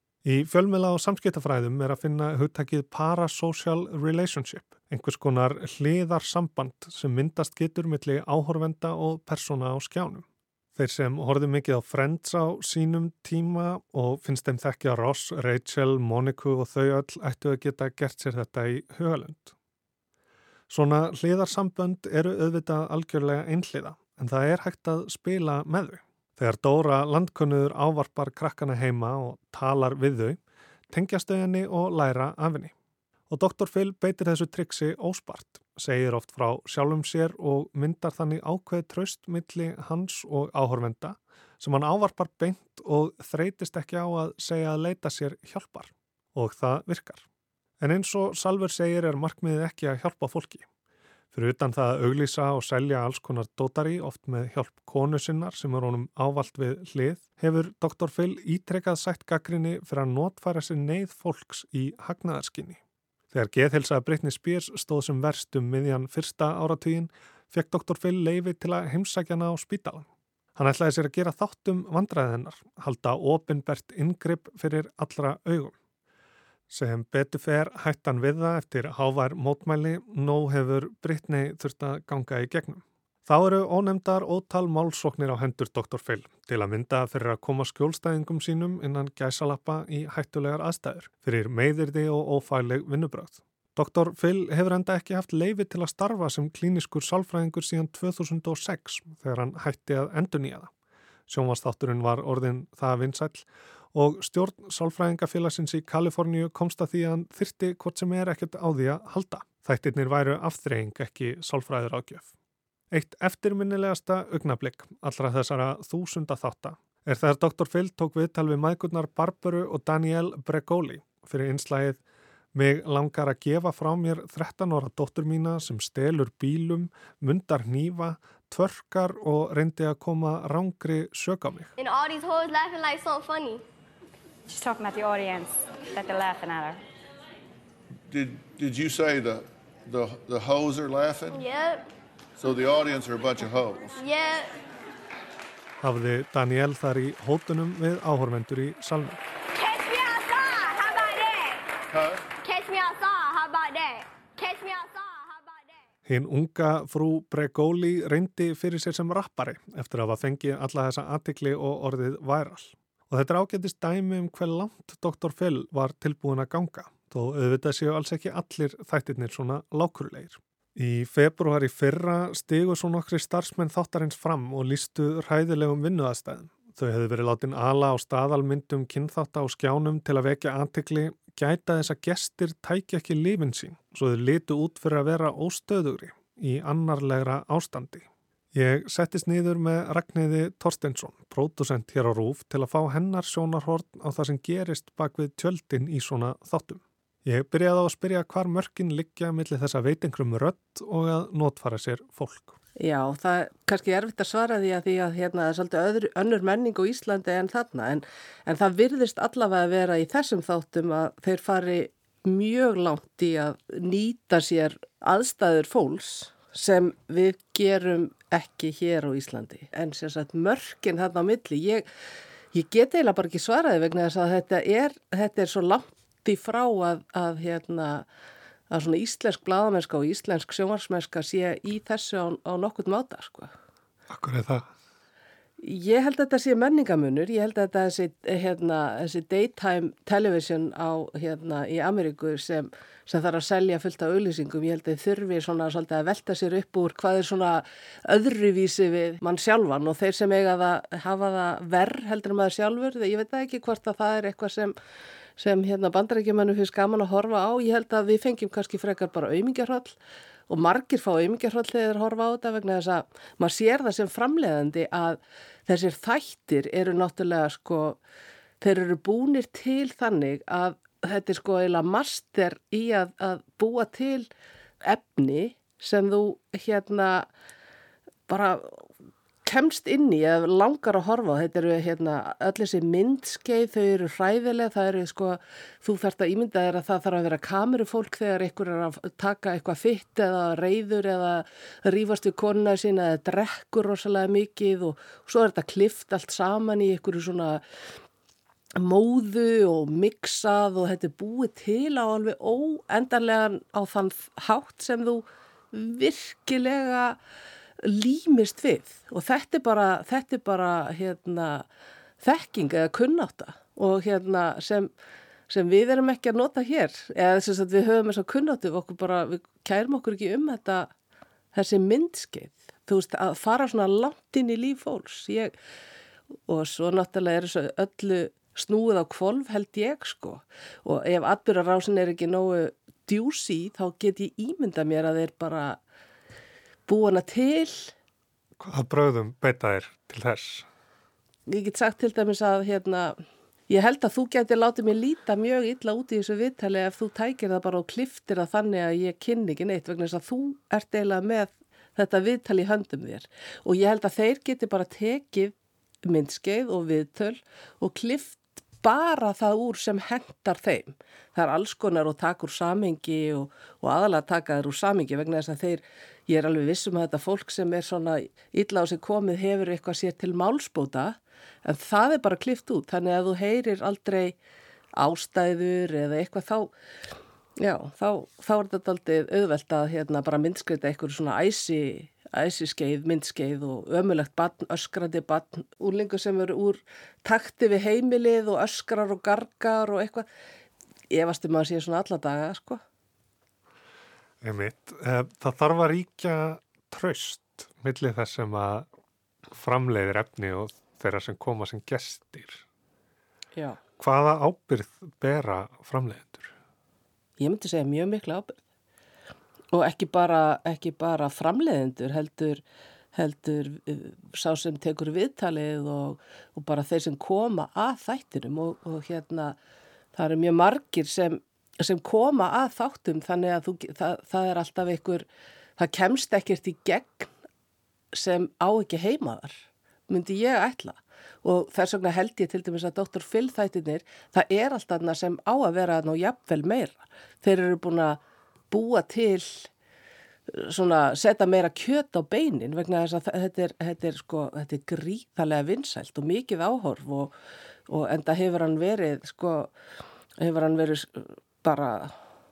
Í fjölmjöla og samskiptafræðum er að finna hugtakið parasocial relationship, einhvers konar hliðarsamband sem myndast getur millir áhorvenda og persóna á skjánum. Þeir sem horfið mikið á Friends á sínum tíma og finnst þeim þekkja Ross, Rachel, Monica og þau öll ættu að geta gert sér þetta í hugalund. Svona hliðarsambönd eru auðvitað algjörlega einhliða en það er hægt að spila með þau. Þegar Dóra landkunnuður ávarpar krakkana heima og talar við þau, tengjast þau henni og læra af henni. Og Dr. Phil beitir þessu triksi óspart segir oft frá sjálfum sér og myndar þannig ákveð tröst milli hans og áhorfenda sem hann ávarpar beint og þreytist ekki á að segja að leita sér hjálpar og það virkar. En eins og Salver segir er markmiðið ekki að hjálpa fólki. Fyrir utan það að auglýsa og selja alls konar dótari oft með hjálp konu sinnar sem er honum ávalt við hlið hefur Dr. Phil ítrekkað sætt gaggrinni fyrir að notfæra sér neyð fólks í hagnaðarskinni. Þegar geðhelsa Britney Spears stóð sem verst um miðjan fyrsta áratugin fekk Dr. Phil leifi til að heimsækjana á spítalan. Hann ætlaði sér að gera þáttum vandræðinnar, halda ofinbert ingripp fyrir allra augum. Sem betur fer hættan við það eftir hávær mótmæli, nóg hefur Britney þurft að ganga í gegnum. Þá eru ónemdar ótal málsóknir á hendur Dr. Phil til að mynda fyrir að koma skjólstæðingum sínum innan gæsalappa í hættulegar aðstæður fyrir meðirði og ófæleg vinnubröð. Dr. Phil hefur enda ekki haft leifi til að starfa sem klíniskur sálfræðingur síðan 2006 þegar hann hætti að endur nýjaða. Sjónvastátturinn var orðin það vinsæl og stjórn sálfræðingafélagsins í Kaliforníu komst að því að hann þyrti hvort sem er ekkert á því að halda. Þættirnir væru afþreying ekki sálfræður ágjöf. Eitt eftirminnilegasta augnablík allra þessara þúsunda þátta er þegar Dr. Phil tók viðtal við maðgurnar Barbaru og Daniel Bregoli fyrir einslægið Mig langar að gefa frá mér 13 ára dóttur mína sem stelur bílum, mundar nýfa, tvörkar og reyndi að koma rángri sök á mig. And all these hoes laughing like something funny. She's talking about the audience, that they're laughing at her. Did, did you say the, the, the hoes are laughing? Yep, So the audience are a bunch of hoes? yep. Hafði Daniel þar í hótunum við áhorvendur í salnum. Catch me outside, how about that? Huh? Catch me outside, how about that? Catch me outside? Hinn unga frú Bregoli reyndi fyrir sér sem rappari eftir að hafa fengið alla þessa aðtikli og orðið væral. Og þetta er ágættist dæmi um hver langt Dr. Phil var tilbúin að ganga, þó auðvitað séu alls ekki allir þættirnir svona lákurulegir. Í februar í fyrra stigur svo nokkri starfsmenn þáttarins fram og lístu ræðilegum vinnuðastæðum. Þau hefðu verið látin ala á staðalmyndum kynþátt á skjánum til að vekja aðtikli, gæta þess að gestir tækja ekki lifin sín, svo þau litu út fyrir að vera óstöðugri í annarlegra ástandi. Ég settist niður með Ragnhiði Torstensson, pródusent hér á Rúf, til að fá hennar sjónarhorn á það sem gerist bak við tjöldin í svona þáttum. Ég byrjaði á að spyrja hvar mörkin liggja millir þessa veitingrum rött og að notfara sér fólk. Já, það er kannski erfitt að svara því að því að hérna það er svolítið öðru, önnur menning á Íslandi en þarna. En, en það virðist allavega að vera í þessum þáttum að þeir fari mjög langt í að nýta sér aðstæður fólks sem við gerum ekki hér á Íslandi. En sem sagt mörkin þarna á milli ég, ég get eiginlega bara ekki svaraði vegna þess að þetta er, þetta er svo langt í frá að, að hérna að svona íslensk bladamennska og íslensk sjónvarsmennska sé í þessu á, á nokkurt máta sko. Akkur er það? Ég held að þetta sé menningamunur, ég held að þetta sé hérna, þessi daytime television á hérna í Ameríku sem, sem þarf að selja fullt af auðlýsingum, ég held að þurfi svona svolítið að velta sér upp úr hvað er svona öðruvísi við mann sjálfan og þeir sem eiga það hafa það verð heldur maður sjálfur, ég veit ekki hvort að það er eitthvað sem sem hérna bandarækjumennu finnst gaman að horfa á. Ég held að við fengjum kannski frekar bara auðmingjarhroll og margir fá auðmingjarhroll þegar horfa á þetta vegna þess að maður sér það sem framleiðandi að þessir þættir eru náttúrulega sko, þeir eru búnir til þannig að þetta er sko eiginlega master í að, að búa til efni sem þú hérna bara kemst inn í eða langar að horfa. Þetta eru hérna öll þessi myndskeið, þau eru hræðilega, það eru sko, þú þarfst að ímynda þér að það þarf að vera kamerufólk þegar einhver er að taka eitthvað fitt eða reyður eða rýfast við konuna sína eða drekkur rosalega mikið og, og svo er þetta klift allt saman í einhverju svona móðu og mixað og þetta er búið til á alveg óendarlegan á þann hátt sem þú virkilega límist við. Og þetta er bara, þetta er bara hérna, þekking eða kunnáta og hérna, sem, sem við erum ekki að nota hér. Eða þess að við höfum þess að kunnáttu. Okkur bara, við kærum okkur ekki um þetta þessi myndskeið. Þú veist, að fara svona langt inn í líf fólks. Ég, og svo náttúrulega er þessu öllu snúið á kvolv held ég sko. Og ef atbyrjarásin er ekki nógu djúsi þá get ég ímynda mér að þeir bara búana til. Hvað bröðum beita þér til þess? Ég get sagt til dæmis að hérna, ég held að þú getur látið mér líta mjög illa út í þessu viðtali ef þú tækir það bara og kliftir það þannig að ég kynni ekki neitt vegna þess að þú ert eiginlega með þetta viðtali í höndum þér og ég held að þeir geti bara tekið myndskeið og viðtöl og klift bara það úr sem hendar þeim. Það er alls konar og takk úr samengi og, og aðalega taka þær úr samengi vegna þess að þeir, ég er alveg vissum að þetta fólk sem er svona illa á sig komið hefur eitthvað sér til málspóta en það er bara klift út þannig að þú heyrir aldrei ástæður eða eitthvað þá, já, þá, þá er þetta aldrei auðvelt að hérna bara myndskreita eitthvað svona æsi æsiskeið, myndskeið og ömulegt batn, öskrandi batn, úrlingu sem eru úr takti við heimilið og öskrar og gargar og eitthvað. Ég varst um að sé svona alla daga, sko. Einmitt. Eh, það þarf að ríkja tröst millir þess sem að framleiðir efni og þeirra sem koma sem gestir. Já. Hvaða ábyrð bera framleiðendur? Ég myndi segja mjög miklu ábyrð og ekki bara, ekki bara framleiðendur heldur, heldur uh, sá sem tekur viðtalið og, og bara þeir sem koma að þættinum og, og hérna það eru mjög margir sem, sem koma að þáttum þannig að þú, það, það er alltaf einhver, það kemst ekkert í gegn sem á ekki heimaðar, myndi ég ætla og þess vegna held ég til dæmis að Dr. Phil þættinir, það er alltaf þarna sem á að vera ná jafnvel meira. Þeir eru búin að búa til svona setja meira kjöt á beinin vegna þess að þetta er, þetta er sko, þetta er gríðarlega vinsælt og mikið áhorf og, og enda hefur hann verið sko, hefur hann verið bara